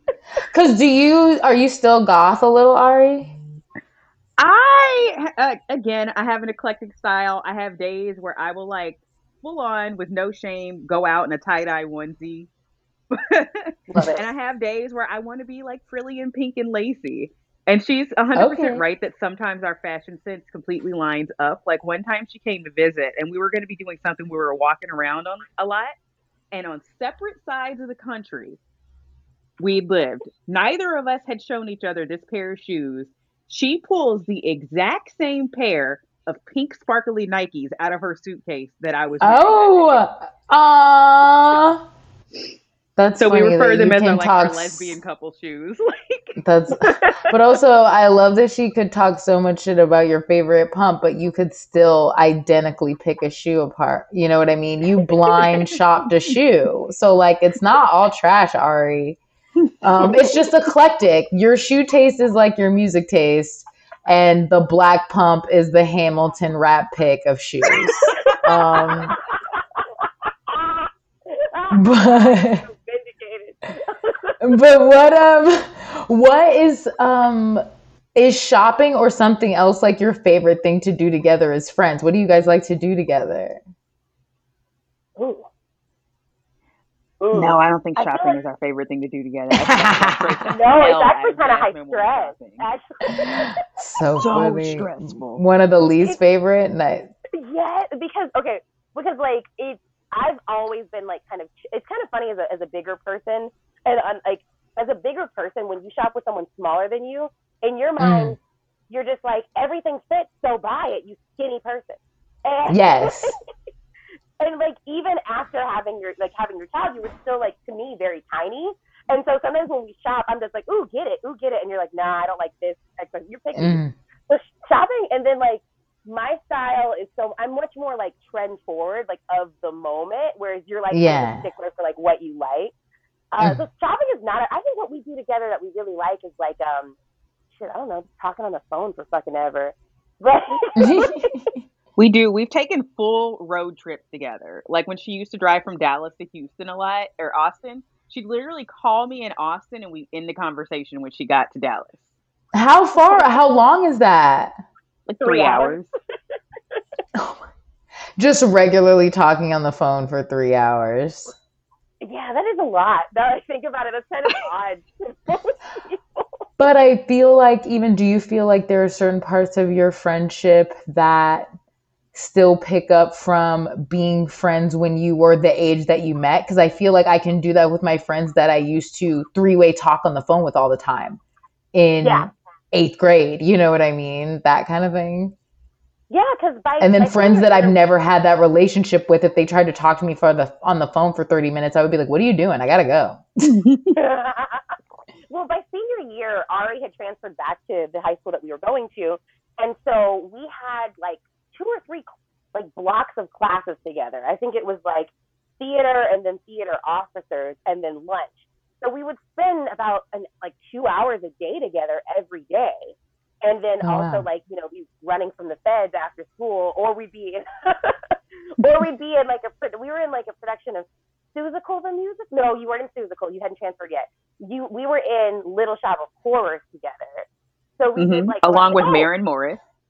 Cause do you are you still goth a little, Ari? I uh, again, I have an eclectic style. I have days where I will like full on with no shame go out in a tie dye onesie, Love it. and I have days where I want to be like frilly and pink and lacy. And she's 100% Okay. right that sometimes our fashion sense completely lines up. Like one time she came to visit and we were going to be doing something we were walking around on a lot. And on separate sides of the country, we lived. Neither of us had shown each other this pair of shoes. She pulls the exact same pair of pink sparkly Nikes out of her suitcase that I was wearing. Oh, ah. That's So we refer that them as our, like our lesbian couple shoes. Like That's but also I love that she could talk so much shit about your favorite pump, but you could still identically pick a shoe apart. You know what I mean? You blind shopped a shoe. So like it's not all trash, Ari. Um, it's just eclectic. Your shoe taste is like your music taste, and the black pump is the Hamilton rap pick of shoes. Um, but. But what um what is um is shopping or something else like your favorite thing to do together as friends? What do you guys like to do together? Ooh. Ooh. No, I don't think shopping like- is our favorite thing to do together. I think that's straight to No, it's actually kind of high stress. Actually, So, So funny. stressful. One of the least favorite. nights. yeah, because okay, because like it, I've always been like kind of. It's kind of funny as a as a bigger person. And um, like as a bigger person, when you shop with someone smaller than you, in your mind, you're just like everything fits, so buy it, you skinny person. And, Yes. and like even after having your like having your child, you were still like to me very tiny. And so sometimes when we shop, I'm just like, ooh, get it, ooh, get it, and you're like, nah, I don't like this. You're picking Mm. so shopping and then like my style is so I'm much more like trend forward, like of the moment, whereas you're like Yeah. stickler for like what you like. Uh. So shopping is not. I think what we do together that we really like is like um, shit. I don't know, talking on the phone for fucking ever. But We do. We've taken full road trips together. Like when she used to drive from Dallas to Houston a lot or Austin, she'd literally call me in Austin and we end the conversation when she got to Dallas. How far? How long is that? Like Three three, hours. hours. Just regularly talking on the phone for three hours. Yeah, that is a lot. Now that I think about it, that's kind of odd. But I feel like, even do you feel like there are certain parts of your friendship that still pick up from being friends when you were the age that you met? Because I feel like I can do that with my friends that I used to three way talk on the phone with all the time in Yeah. eighth grade. You know what I mean? That kind of thing. Yeah, because by And then by friends that I've never had that relationship with, if they tried to talk to me for the on the phone for 30 minutes, I would be like, What are you doing? I gotta go. well, by senior year, Ari had transferred back to the high school that we were going to, and so we had like two or three like blocks of classes together. I think it was like theater and then theater officers and then lunch. So we would spend about an, like two hours a day together every day. And then Oh, also wow. like, you know, be running from the feds after school or we'd be in or we'd be in like a we were in like a production of Seussical the music? No, you weren't in Seussical. You hadn't transferred yet. You we were in Little Shop of Horrors together. So we did Mhm. like Along with oh, Maren Morris.